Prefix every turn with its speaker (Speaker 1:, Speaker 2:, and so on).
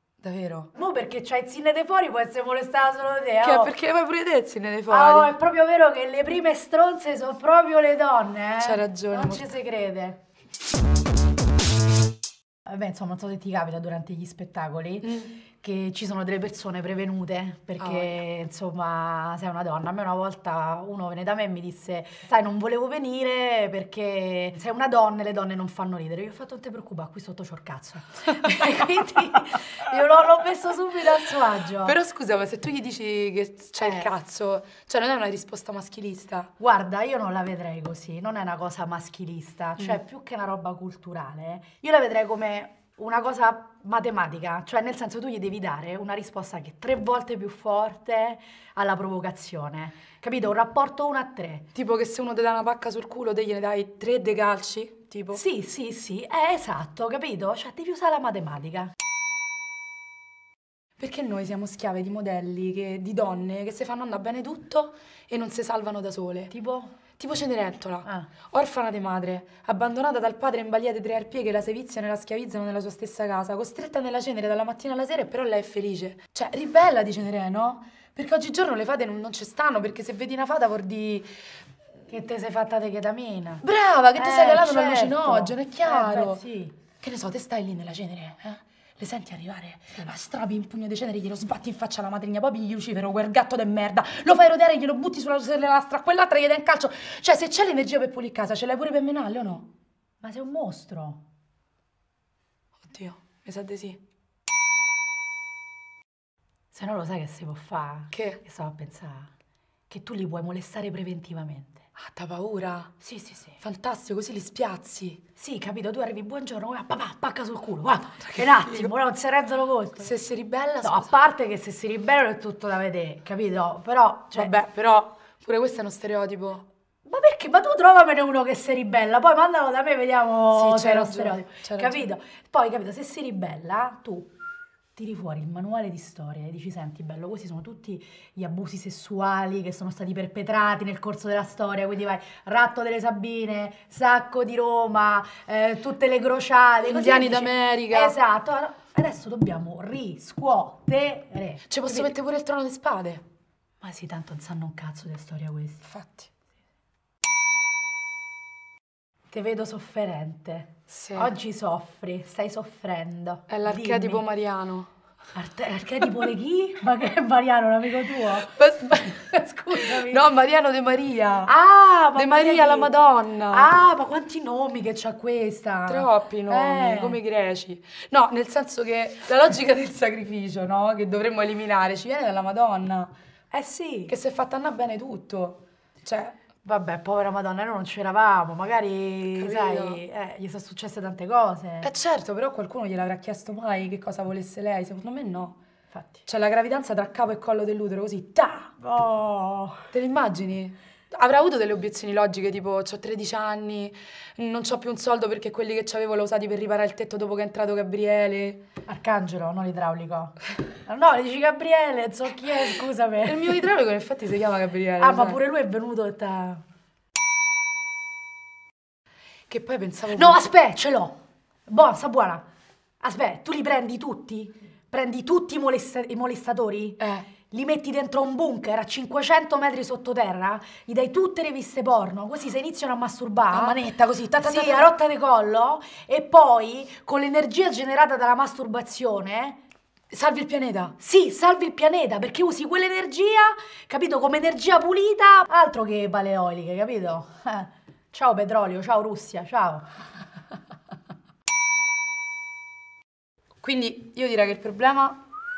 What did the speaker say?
Speaker 1: Davvero?
Speaker 2: Mo perché c'hai il zinne dei fuori può essere molestata solo te.
Speaker 1: Che,
Speaker 2: oh.
Speaker 1: perché vai pure te zinne dei fuori?
Speaker 2: Ah, oh, è proprio vero che le prime stronze sono proprio le donne, eh?
Speaker 1: C'hai ragione,
Speaker 2: Non ci si crede. Vabbè, insomma, non so se ti capita durante gli spettacoli
Speaker 1: Mm.
Speaker 2: Che ci sono delle persone prevenute perché,
Speaker 1: Ah,
Speaker 2: insomma, sei una donna. A me una volta uno venne da me e mi disse, sai, non volevo venire perché sei una donna e le donne non fanno ridere. Io ho fatto, non ti preoccupare, qui sotto c'ho il cazzo. quindi io l'ho, messo subito a suo agio.
Speaker 1: Però scusa, ma se tu gli dici che c'è il
Speaker 2: Eh.
Speaker 1: cazzo, cioè non è una risposta maschilista?
Speaker 2: Guarda, io non la vedrei così, non è una cosa maschilista, cioè
Speaker 1: Mm.
Speaker 2: più che una roba culturale, io la vedrei come una cosa matematica, cioè nel senso tu gli devi dare una risposta che è tre volte più forte alla provocazione, capito? Un rapporto 1 a 3.
Speaker 1: Tipo che se uno ti dà una pacca sul culo, te gliene dai tre de calci? Tipo?
Speaker 2: Sì, sì, sì, è esatto, capito? Cioè devi usare la matematica.
Speaker 1: Perché noi siamo schiave di modelli, che- di donne che si fanno andare bene tutto e non si salvano da sole?
Speaker 2: Tipo?
Speaker 1: Tipo Cenerentola,
Speaker 2: Ah.
Speaker 1: orfana di madre, abbandonata dal padre in balia di tre arpie che la seviziano e la schiavizzano nella sua stessa casa, costretta nella cenere dalla mattina alla sera e però lei è felice. Cioè, ribella di Cenere, no? Perché oggigiorno le fate non, non ci stanno, perché se vedi una fata vuol dire...
Speaker 2: Che te sei fatta di ketamina.
Speaker 1: Brava, che ti sei
Speaker 2: Eh,
Speaker 1: calato un
Speaker 2: certo.
Speaker 1: allucinogeno, è chiaro.
Speaker 2: Eh, beh, sì.
Speaker 1: Che ne so, te stai lì nella cenere, eh? Le senti arrivare, la strapi in pugno di cenere, glielo sbatti in faccia alla matrigna, poi pigli Lucifero, quel gatto de merda, lo fai rodeare, glielo butti sulla lastra, quell'altra gli dai un calcio. Cioè, se c'è l'energia per pulire casa, ce l'hai pure per menarle o no?
Speaker 2: Ma sei un mostro.
Speaker 1: Oddio, mi sa di sì.
Speaker 2: Se non lo sai che si può fare.
Speaker 1: Che?
Speaker 2: Che stavo a pensare? Che tu li puoi molestare preventivamente.
Speaker 1: Ah, t'ha paura?
Speaker 2: Sì, sì, sì.
Speaker 1: Fantastico, così li spiazzi.
Speaker 2: Sì, capito? Tu arrivi, buongiorno, guarda, papà, pacca sul culo, guarda. Che un attimo, non si rendono conto.
Speaker 1: Se si ribella,
Speaker 2: No, a
Speaker 1: scusa.
Speaker 2: parte che se si ribellano è tutto da vedere, capito? Però, cioè...
Speaker 1: Vabbè, però, pure questo è uno stereotipo.
Speaker 2: Ma perché? Ma tu trovamene uno che si ribella, poi mandalo da me, vediamo
Speaker 1: Sì,
Speaker 2: se è uno stereotipo. Capito? Poi, capito, se si ribella, tu tiri fuori il manuale di storia e dici, senti, bello, questi sono tutti gli abusi sessuali che sono stati perpetrati nel corso della storia, quindi vai, ratto delle Sabine, sacco di Roma, eh, tutte le crociate,
Speaker 1: Indiani d'America.
Speaker 2: Esatto, adesso dobbiamo riscuotere.
Speaker 1: Ci posso mettere pure il trono di spade.
Speaker 2: Ma sì, tanto non sanno un cazzo di storia questi.
Speaker 1: Infatti.
Speaker 2: Ti vedo sofferente.
Speaker 1: Sì.
Speaker 2: Oggi soffri, stai soffrendo.
Speaker 1: È l'archetipo
Speaker 2: Dimmi.
Speaker 1: mariano.
Speaker 2: Arte- l'archetipo di chi? Ma che è Mariano, un amico tuo? Scusami.
Speaker 1: No, Mariano De Maria.
Speaker 2: Ah, ma
Speaker 1: De Maria la
Speaker 2: chi?
Speaker 1: Madonna.
Speaker 2: Ah, ma quanti nomi che c'ha questa?
Speaker 1: Troppi nomi,
Speaker 2: Eh.
Speaker 1: come i greci. No, nel senso che la logica del sacrificio, no? Che dovremmo eliminare, ci viene dalla Madonna.
Speaker 2: Eh sì.
Speaker 1: Che si è fatta andare bene tutto. Cioè,
Speaker 2: Vabbè, povera Madonna, noi non c'eravamo, magari,
Speaker 1: Capito.
Speaker 2: sai, eh, gli sono successe tante cose.
Speaker 1: eh certo, però qualcuno gliel'avrà chiesto mai che cosa volesse lei. Secondo me no.
Speaker 2: Infatti.
Speaker 1: Cioè, la gravidanza tra capo e collo dell'utero, così, ta!
Speaker 2: Oh.
Speaker 1: Te le immagini? Avrà avuto delle obiezioni logiche, tipo, ho 13 anni, non ho più un soldo perché quelli che avevo l'ho usati per riparare il tetto dopo che è entrato Gabriele.
Speaker 2: Arcangelo, non idraulico. No, dici Gabriele, so chi è, scusami.
Speaker 1: Il mio idraulico in effetti si chiama Gabriele.
Speaker 2: Ah, ma
Speaker 1: sai?
Speaker 2: pure lui è venuto e t'ha...
Speaker 1: Che poi pensavo...
Speaker 2: No, aspetta, ce l'ho. Buona, sta buona. Aspetta, tu li prendi tutti? Prendi tutti i, molesta- i molestatori?
Speaker 1: Eh,
Speaker 2: Li metti dentro un bunker a 500 metri sottoterra? Gli dai tutte le riviste porno? Così se iniziano a masturbare...
Speaker 1: a manetta così, ta ta ta
Speaker 2: Sì, a rotta di collo. E poi, con l'energia generata dalla masturbazione...
Speaker 1: Salvi il pianeta.
Speaker 2: Sì, salvi il pianeta perché usi quell'energia, capito? Come energia pulita, altro che paleoliche, capito? Eh. Ciao petrolio, ciao Russia, ciao.
Speaker 1: Quindi io direi che il problema